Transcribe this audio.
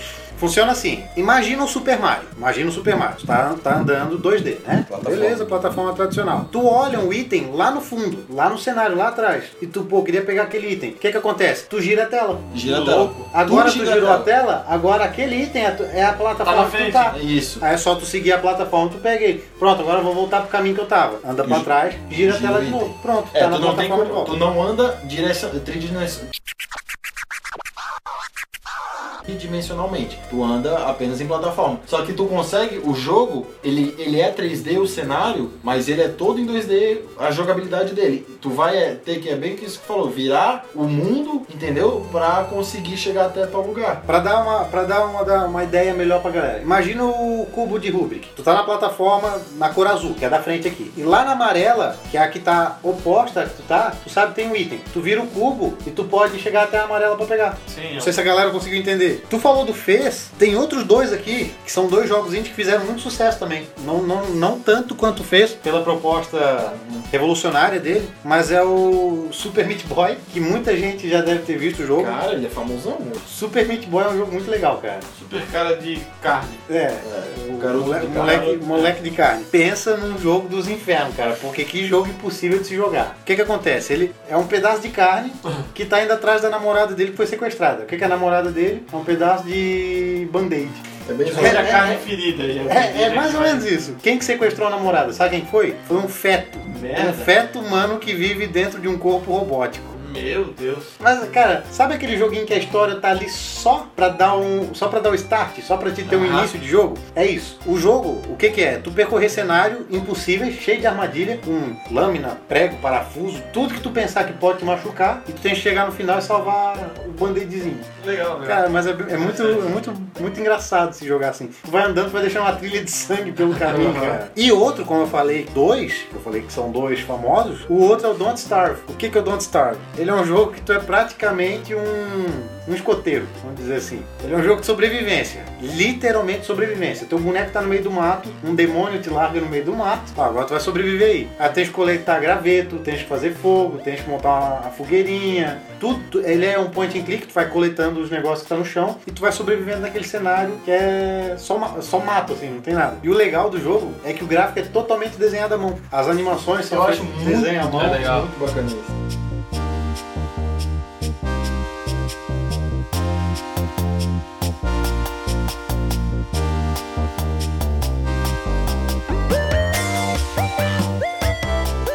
Funciona assim. Imagina o Super Mario. Imagina o Super Mario. Tá, tá andando 2D, né? Plataforma. Beleza, plataforma tradicional. Tu olha um item lá no fundo, lá no cenário, lá atrás. E tu, pô, queria pegar aquele item. O que que acontece? Tu gira a tela. Gira a Louco. Agora tu, Tudo gira a girou a tela, agora aquele item é, tu- é a plataforma Tá que na tu frente. tá. É isso. Aí é só tu seguir a plataforma, tu pega ele. Pronto, agora eu vou voltar pro caminho que eu tava. Anda pra Gi- trás, gira, gira a tela o de item. novo. Pronto, É, tá tu na não, tem plataforma de como, volta. tu não anda direção, tridimensional- tridimensionalmente. Tu anda apenas em plataforma. Só que tu consegue, o jogo, ele, ele é 3D o cenário, mas ele é todo em 2D a jogabilidade dele. Tu vai é, ter que, é bem o que isso que falou, virar o mundo, entendeu? Pra conseguir chegar até tal lugar. Pra dar, uma, pra dar uma, dar uma ideia melhor pra galera, imagina o cubo de Rubik. Tu tá na plataforma na cor azul, que é da frente aqui. E lá na amarela, que é a que tá oposta a que tu tá, tu sabe que tem um item. Tu vira o cubo e tu pode chegar até a amarela pra pegar. Sim, é um Não ó. sei se a galera conseguiu entender. Tu falou do Fez, tem outros dois aqui, que são dois jogos indie que fizeram muito sucesso também. Não, não, não tanto quanto Fez, pela proposta revolucionária dele, mas é o Super Meat Boy, que muita gente já deve ter visto o jogo. Cara, ele é famosão. né? Super Meat Boy é um jogo muito legal, cara. super cara de carne. É, o o garoto moleque, de moleque- carne. moleque de carne. Pensa num jogo dos infernos, cara, porque que jogo impossível de se jogar. O que que acontece? Ele é um pedaço de carne que tá indo atrás da namorada dele que foi sequestrada. O que que é a namorada dele? É um pedaço de band-aid. É bem Veja é, a carne é. ferida. É, é né? mais ou menos isso. Quem que sequestrou a namorada? Sabe quem foi? Foi um feto. Merda. Um feto humano que vive dentro de um corpo robótico. Meu Deus. Mas, cara, sabe aquele joguinho que a história tá ali só pra dar um. só pra dar o start, só pra te ter um Aham. início de jogo? É isso. O jogo, o que que é? Tu percorrer cenário impossível, cheio de armadilha, com lâmina, prego, parafuso, tudo que tu pensar que pode te machucar, e tu tem que chegar no final e salvar o band-aidzinho. Legal, né? Cara, mas é, é muito, é muito, muito engraçado se jogar assim. Tu vai andando, tu vai deixar uma trilha de sangue pelo caminho, cara. E outro, como eu falei, dois, que eu falei que são dois famosos, o outro é o Don't Starve. O que, que é o Don't Starve? Ele é um jogo que tu é praticamente um, um escoteiro, vamos dizer assim. Ele é um jogo de sobrevivência. Literalmente sobrevivência. Teu boneco tá no meio do mato, um demônio te larga no meio do mato. Tá, agora tu vai sobreviver aí. Aí tens Ah, que coletar graveto, tens que fazer fogo, tens que montar uma, uma fogueirinha. Tudo, ele é um point and click, tu vai coletando os negócios que tá no chão e tu vai sobrevivendo naquele cenário que é só, ma- só mato, assim, não tem nada. E o legal do jogo é que o gráfico é totalmente desenhado à mão. As animações são Eu acho feitas- muito, desenho à mão. legal. muito bacana isso.